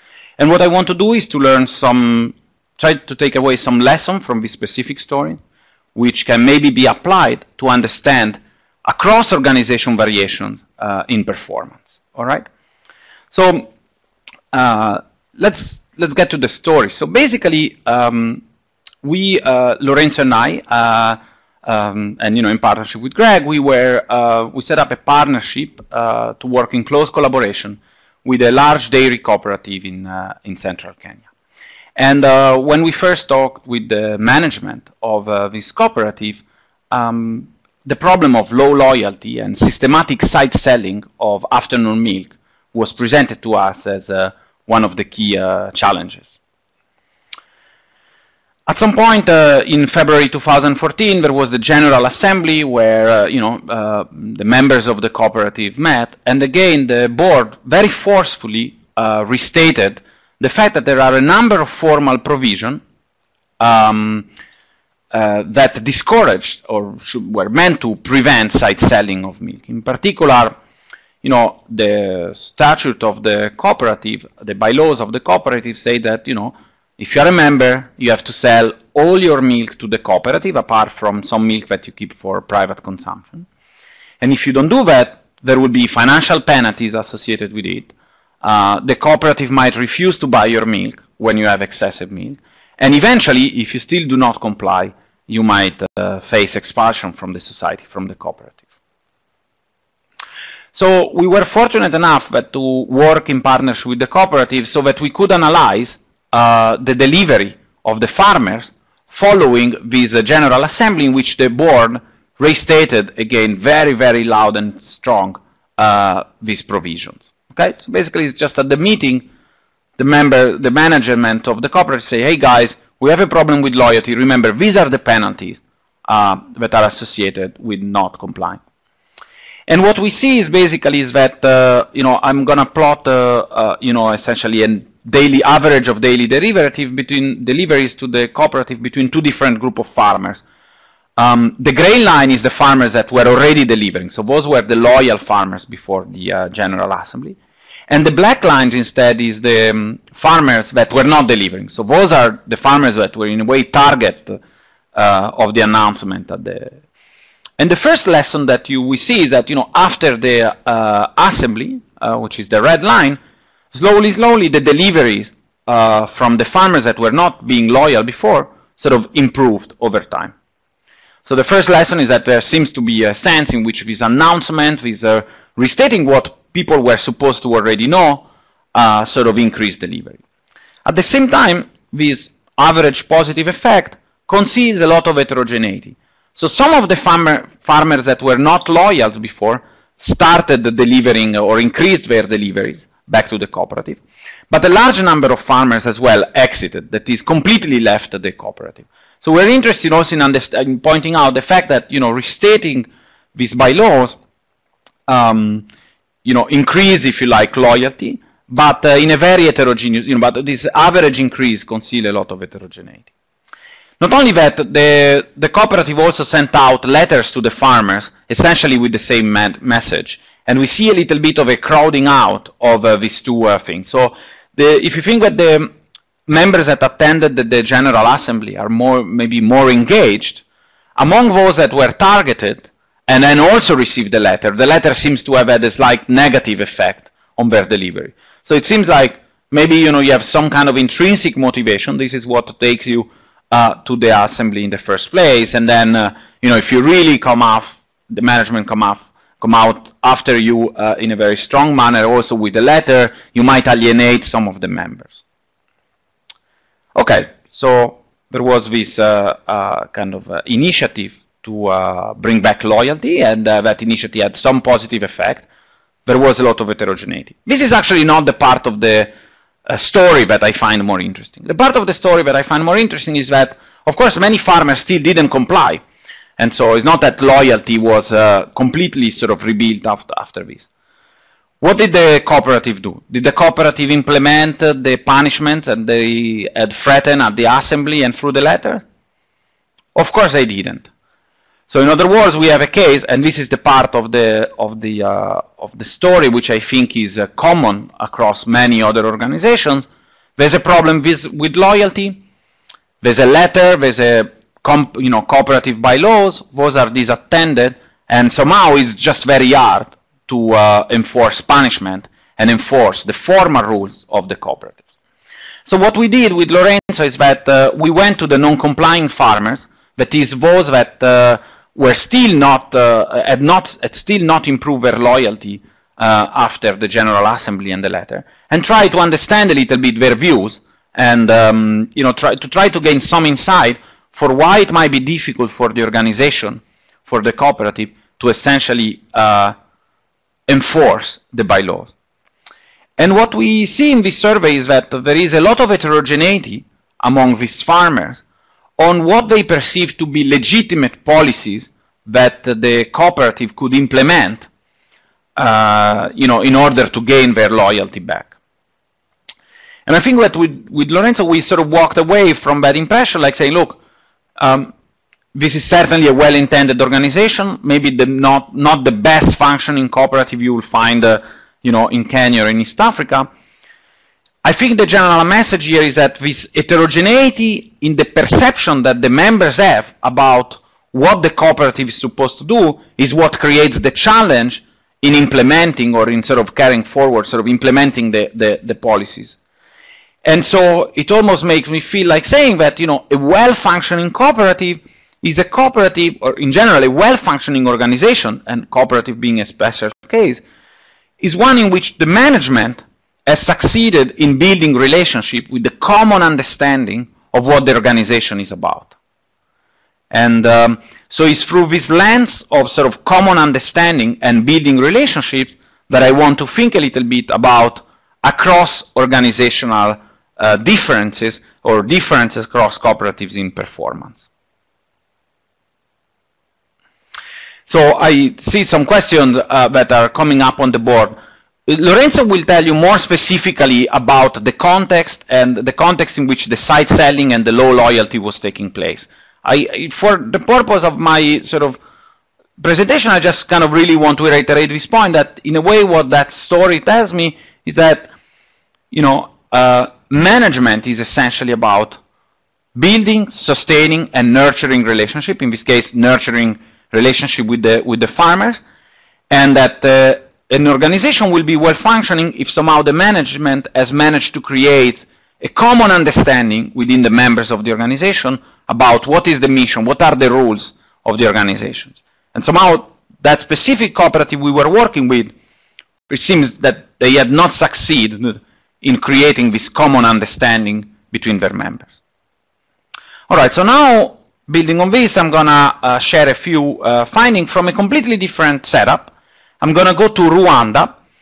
And what I want to do is to learn some, try to take away some lesson from this specific story, which can maybe be applied to understand across organization variations uh, in performance. All right. So uh, let's let's get to the story. So basically, um, we uh, Lorenzo and I, uh, um, and you know, in partnership with Greg, we were uh, we set up a partnership uh, to work in close collaboration with a large dairy cooperative in in central Kenya. And when we first talked with the management of this cooperative, um, the problem of low loyalty and systematic side selling of afternoon milk was presented to us as uh, one of the key uh, challenges. At some point uh, in February 2014, there was the General Assembly where uh, you know uh, the members of the cooperative met, and again the board very forcefully uh, restated the fact that there are a number of formal provisions um, uh, that discouraged or should, were meant to prevent side selling of milk. In particular, you know, the statute of the cooperative, the bylaws of the cooperative say that, you know, if you're a member, you have to sell all your milk to the cooperative, apart from some milk that you keep for private consumption. And if you don't do that, there will be financial penalties associated with it. Uh, the cooperative might refuse to buy your milk when you have excessive milk. And eventually, if you still do not comply, you might uh, face expulsion from the society, from the cooperative. So we were fortunate enough that to work in partnership with the cooperative so that we could analyze uh, the delivery of the farmers following this uh, General Assembly in which the board restated again very, very loud and strong uh, these provisions. Okay, so basically it's just at the meeting the member, the management of the cooperative say, hey guys, we have a problem with loyalty. Remember, these are the penalties uh, that are associated with not complying. And what we see is basically is that, uh, you know, I'm going to plot, uh, uh, you know, essentially a daily average of daily derivative between deliveries to the cooperative between two different group of farmers. Um, the gray line is the farmers that were already delivering. So those were the loyal farmers before the uh, General Assembly. And the black line instead is the um, farmers that were not delivering. So those are the farmers that were in a way target uh, of the announcement at the. And the first lesson that you we see is that you know after the uh, assembly, uh, which is the red line, slowly, slowly the deliveries uh, from the farmers that were not being loyal before sort of improved over time. So the first lesson is that there seems to be a sense in which this announcement, this uh, restating what people were supposed to already know uh, sort of increased delivery. At the same time, this average positive effect conceals a lot of heterogeneity. So some of the farmer, farmers that were not loyal before started delivering or increased their deliveries back to the cooperative. But a large number of farmers as well exited, that is, completely left the cooperative. So we're interested also in, in pointing out the fact that, you know, restating these bylaws um, you know, increase, if you like, loyalty, but uh, in a very heterogeneous, you know, but this average increase conceal a lot of heterogeneity. Not only that, the, the cooperative also sent out letters to the farmers, essentially with the same message. And we see a little bit of a crowding out of uh, these two uh, things. So the, if you think that the members that attended the, the General Assembly are more, maybe more engaged, among those that were targeted, and then also received the letter. The letter seems to have had a slight negative effect on their delivery. So it seems like maybe you know you have some kind of intrinsic motivation. This is what takes you uh, to the assembly in the first place, and then uh, you know if you really come off, the management come off, come out after you uh, in a very strong manner, also with the letter, you might alienate some of the members. Okay, so there was this uh, uh, kind of uh, initiative to uh, bring back loyalty, and uh, that initiative had some positive effect. There was a lot of heterogeneity. This is actually not the part of the story that I find more interesting. The part of the story that I find more interesting is that, of course, many farmers still didn't comply. And so it's not that loyalty was uh, completely sort of rebuilt after, after this. What did the cooperative do? Did the cooperative implement the punishment that they had threatened at the assembly and through the letter? Of course they didn't. So in other words, we have a case, and this is the part of the of the uh, of the story which I think is uh, common across many other organizations. There's a problem with with loyalty. There's a letter. There's a you know cooperative bylaws. Those are disattended, and somehow it's just very hard to uh, enforce punishment and enforce the formal rules of the cooperative. So what we did with Lorenzo is that uh, we went to the non-complying farmers, that is those that uh, were still not, uh, had not, had still not improved their loyalty uh, after the General Assembly and the letter, and try to understand a little bit their views, and um, you know, try to try to gain some insight for why it might be difficult for the organization, for the cooperative, to essentially uh, enforce the bylaws. And what we see in this survey is that there is a lot of heterogeneity among these farmers on what they perceive to be legitimate policies that the cooperative could implement uh, you know, in order to gain their loyalty back. And I think that with, with Lorenzo, we sort of walked away from that impression, like saying, look, um, this is certainly a well-intended organization, maybe the not, not the best functioning cooperative you will find uh, you know, in Kenya or in East Africa. I think the general message here is that this heterogeneity in the perception that the members have about what the cooperative is supposed to do is what creates the challenge in implementing or in sort of carrying forward, sort of implementing the, the, the policies. And so it almost makes me feel like saying that, you know, a well-functioning cooperative is a cooperative, or in general, a well-functioning organization, and cooperative being a special case, is one in which the management has succeeded in building relationship with the common understanding of what the organization is about. And um, so it's through this lens of sort of common understanding and building relationships that I want to think a little bit about across organizational uh, differences or differences across cooperatives in performance. So I see some questions uh, that are coming up on the board. Lorenzo will tell you more specifically about the context and the context in which the side selling and the low loyalty was taking place. I, for the purpose of my sort of presentation, I just kind of really want to reiterate this point that in a way what that story tells me is that, you know, uh, management is essentially about building, sustaining, and nurturing relationship, in this case, nurturing relationship with the with the farmers, and that uh, an organization will be well functioning if somehow the management has managed to create a common understanding within the members of the organization about what is the mission, what are the rules of the organization. And somehow that specific cooperative we were working with, it seems that they had not succeeded in creating this common understanding between their members. All right, so now building on this, I'm gonna uh, share a few uh, findings from a completely different setup. I'm gonna go to Rwanda,